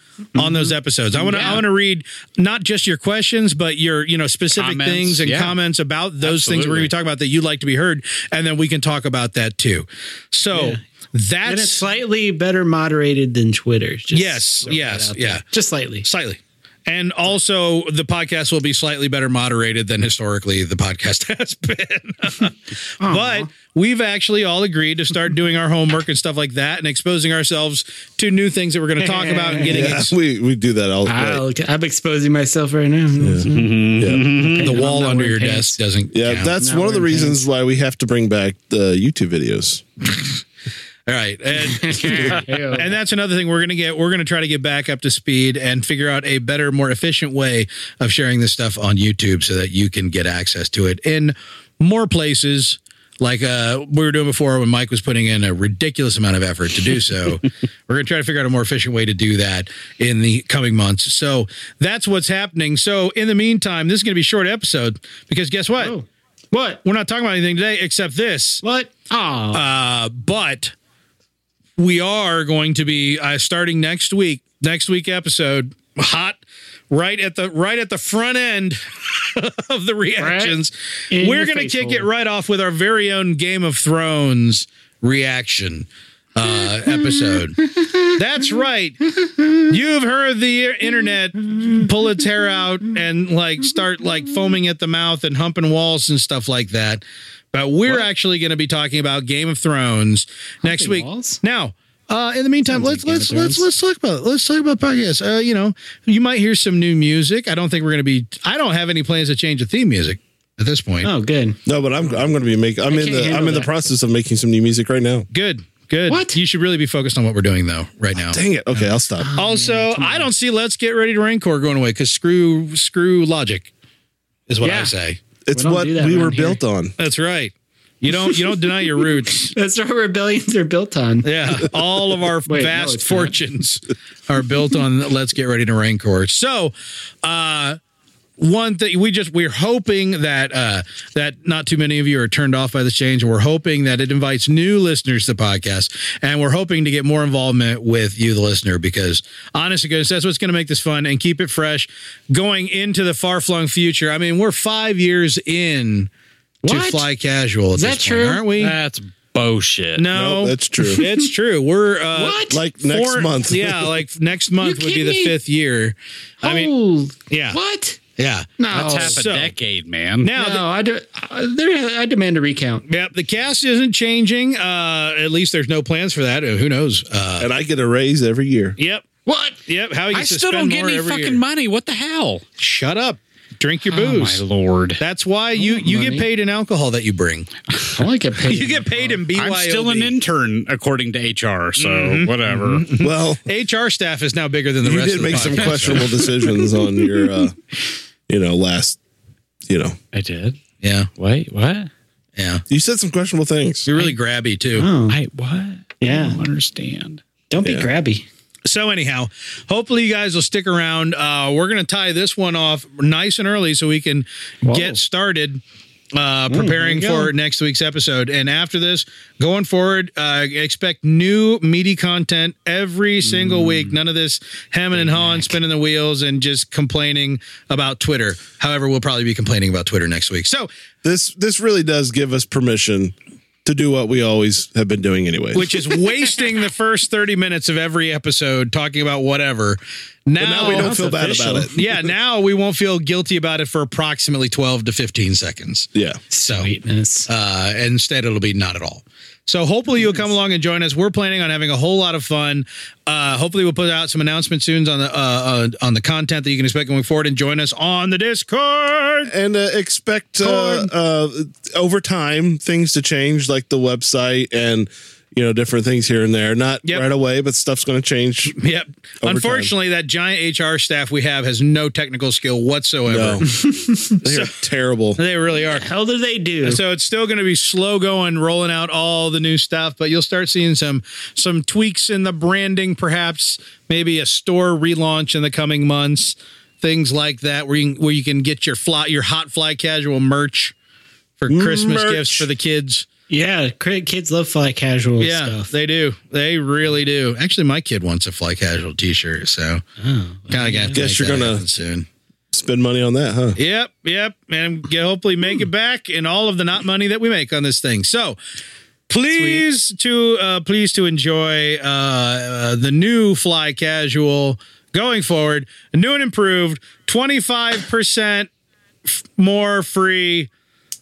On those episodes, I want to I Mm-hmm. Yeah. want to read not just your questions, but your you know specific Comments, things and yeah. comments about those things we're going to be Absolutely. talking about that you'd like to be heard, and then we can talk about that too. So And it's that's slightly better moderated than Twitter. Just Yes, throw that yes, out there. yeah. Just slightly. slightly. And also, the podcast will be slightly better moderated than historically the podcast has been. but we've actually all agreed to start doing our homework and stuff like that and exposing ourselves to new things that we're going to talk about and getting Yeah, we we do that all the I'll- time. I'm exposing myself right now. Yeah, the wall not under your wearing pants. desk doesn't. yeah count. that's Not one of the wearing reasons why we have to bring back the YouTube videos. all right. And and that's another thing we're gonna get we're gonna try to get back up to speed and figure out a better more efficient way of sharing this stuff on youtube so that you can get access to it in more places like uh, we were doing before when mike was putting in a ridiculous amount of effort to do so we're gonna try to figure out a more efficient way to do that in the coming months so that's what's happening so in the meantime this is gonna be a short episode because guess what Oh. What? we're not talking about anything today except this What? Oh, but we are going to be uh, starting next week next week episode hot right at the right at the front end of the reactions Right in we're your going to face kick it hole. right off with our very own game of thrones reaction uh, episode that's right you've heard the internet pull its hair out and like start like foaming at the mouth and humping walls and stuff like that but we're actually going to be talking about Game of Thrones next week. walls? Now, uh, in the meantime, let's let's let's let's talk about it. let's talk about podcasts. Uh, you know, you might hear some new music. I don't think we're going to be. I don't have any plans to change the theme music at this point. oh, good. No, but I'm I'm going to be making. I'm in can't the I'm handle in the that. process of making some new music right now. Good, good. What? you should really be focused on what we're doing though right now. Dang it! Okay, I'll Uh, stop. Also, I don't see let's get ready to Rancor going away because screw screw logic is what I Yeah. say. It's don't what do that we were around here. built on. That's right. You don't you don't deny your roots. That's what rebellions are built on. Yeah, all of our Wait, no, vast it's not. fortunes are built on let's get ready to rancor. So, uh, one thing we just we're hoping that uh, that not too many of you are turned off by this change, and we're hoping that it invites new listeners to the podcast, and we're hoping to get more involvement with you, the listener, because honestly, goodness, that's what's going to make this fun and keep it fresh going into the far flung future. I mean, we're five years in to What? fly casual. At Is that this true? Point, aren't we? That's bullshit. no, Nope, that's true. It's true. We're uh, What? Like next four- month. Yeah, like next month You would be the kidding me? fifth year. I mean, oh, yeah, what? yeah. No, That's half so- a decade, man. Now, no. I, de- I, there, I demand a recount. the, yep, the cast isn't changing. Uh, at least there's no plans for that. Uh, Who knows? Uh, and I get a raise every year. yep, What? yep. How you I still don't get any fucking money. What the hell? Oh, Shut up. Drink your booze. lord. That's why you you money. get paid in alcohol that you bring. I only get paid. Oh, You get paid in BYOB. I'm still an intern according to HR, so Mm-hmm. whatever. Well, HR staff is now bigger than the you rest. did of the make some podcast. questionable decisions on your, uh, you know, last, you know, I did. Yeah, Wait, what? yeah. you said some questionable things. You're really grabby too. Oh, I what? Yeah. I don't understand. don't be grabby. So anyhow, hopefully you guys will stick around. Uh, we're going to tie this one off nice and early so we can get started Mm, uh, preparing for next week's episode. And after this, going forward, uh, expect new meaty content every single Mm. week. None of this hemming and hawing, spinning the wheels, and just complaining about Twitter. However, we'll probably be complaining about Twitter next week. So, This this really does give us permission to do what we always have been doing anyway. which is wasting the first 30 minutes of every episode talking about whatever. Now, now we Oh, don't feel bad about it. yeah, now we won't feel guilty about it for approximately 12 to 15 seconds. Yeah. So Sweetness. uh, instead, it'll be not at all. So hopefully you'll come along and join us. We're planning on having a whole lot of fun. Uh, hopefully we'll put out some announcements soon on the uh, uh, on the content that you can expect going forward, and join us on the Discord. And uh, expect uh, uh, over time things to change, like the website and you know different things here and there. Not Yep. right away, but stuff's going to change. Yep. Over time. Unfortunately, that giant HR staff we have has no technical skill whatsoever. No, they're terrible. They really are. Hell do they do? So it's still going to be slow going, rolling out all the new stuff, but you'll start seeing some some tweaks in the branding, perhaps maybe a store relaunch in the coming months, things like that, where you can, where you can get your fly, your hot fly casual merch for Christmas Merch. gifts for the kids. yeah, cri- kids love fly casual Yeah, stuff. they do. They really do. Actually, my kid wants a fly casual T-shirt, so kind of Oh, Guess you're gonna- soon. Spend money on that, huh? Yep, yep, and get, hopefully make it back in all of the not money that we make on this thing. So please to uh, please to enjoy uh, uh, the new Fly Casual going forward, new and improved, twenty five percent more free,